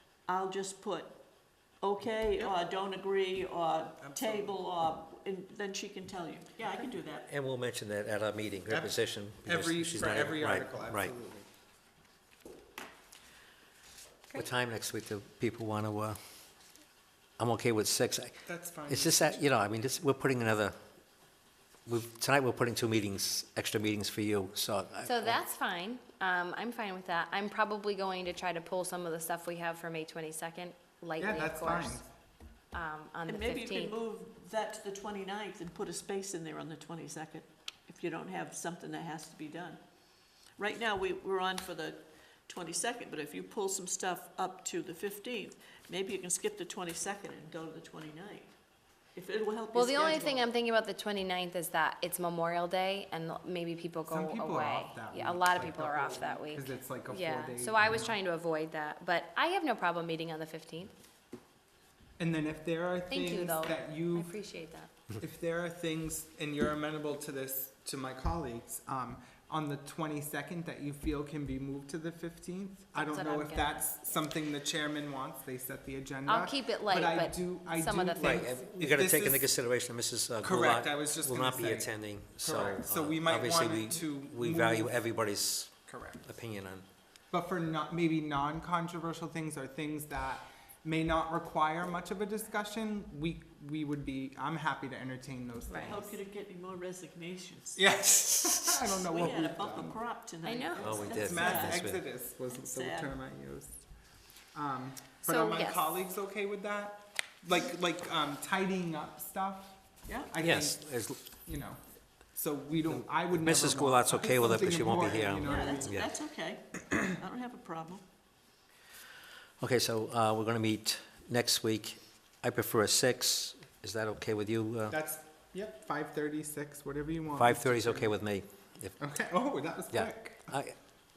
I'll just put, okay, or don't agree, or table, or, and then she can tell you. Yeah, I can do that. And we'll mention that at our meeting, her Ab- position. because Every, she's for not- every right, article, Right. absolutely. What time next week do people want to, uh, I'm okay with six. I- That's fine. It's just that, you know, I mean, this, we're putting another, we've, tonight we're putting two meetings, extra meetings for you, so. I- So that's fine. Um, I'm fine with that. I'm probably going to try to pull some of the stuff we have for May twenty-second lightly, Yeah, of that's fine. course. Um, on the And maybe you can fifteenth. move that to the 29th and put a space in there on the twenty-second, if you don't have something that has to be done. Right now, we, we're on for the twenty-second, but if you pull some stuff up to the fifteenth, maybe you can skip the twenty-second and go to the 29th. If it will help you Well, the only schedule. thing I'm thinking about the 29th is that it's Memorial Day and maybe people go Some away. people are off that Yeah, a week, lot of like people the are off whole that week, week. 'cause it's like a Yeah, four-day, so I was you know. trying to avoid that, but I have no problem meeting on the fifteenth. And then if there are Thank you, things though. that I you, appreciate that. if there are things, and you're amenable to this, to my colleagues, um, on the twenty-second that you feel can be moved to the fifteenth, I don't That's what know I'm if getting. that's something the chairman wants, they set the agenda. I'll keep it light, I but do- I some do of the think Right, things- and you got to this take into is- consideration, Mrs. uh, Correct, Goulart I was just Will gonna not be say. attending, so. Correct, so uh, we might obviously want we- to We value move- everybody's Correct. opinion on, But for not, maybe non-controversial things or things that may not require much of a discussion, we, we would be, I'm happy to entertain those I things. hope you don't get any more resignations. Yes. I don't know We what had a we've bumper done. crop tonight. know. That's- Oh, we that's did. sad. Mass Yes, we- exodus was the Sad. term I used. Um, but So, are my yes. colleagues okay with that? Like, like, um, tidying up stuff? Yeah. I yes, think, as- You know, so we don't, I would never Mrs. want- Goulart's okay with it, but something she won't be important, here. you know what Yeah, I mean? that's, Yeah. that's okay. I don't have a problem. okay, so uh, we're going to meet next week. I prefer a six. Is that okay with you? uh, That's, yep, five thirty, six, whatever you want. 5:30 is okay with me. If, Okay, oh, that was yeah. quick. I-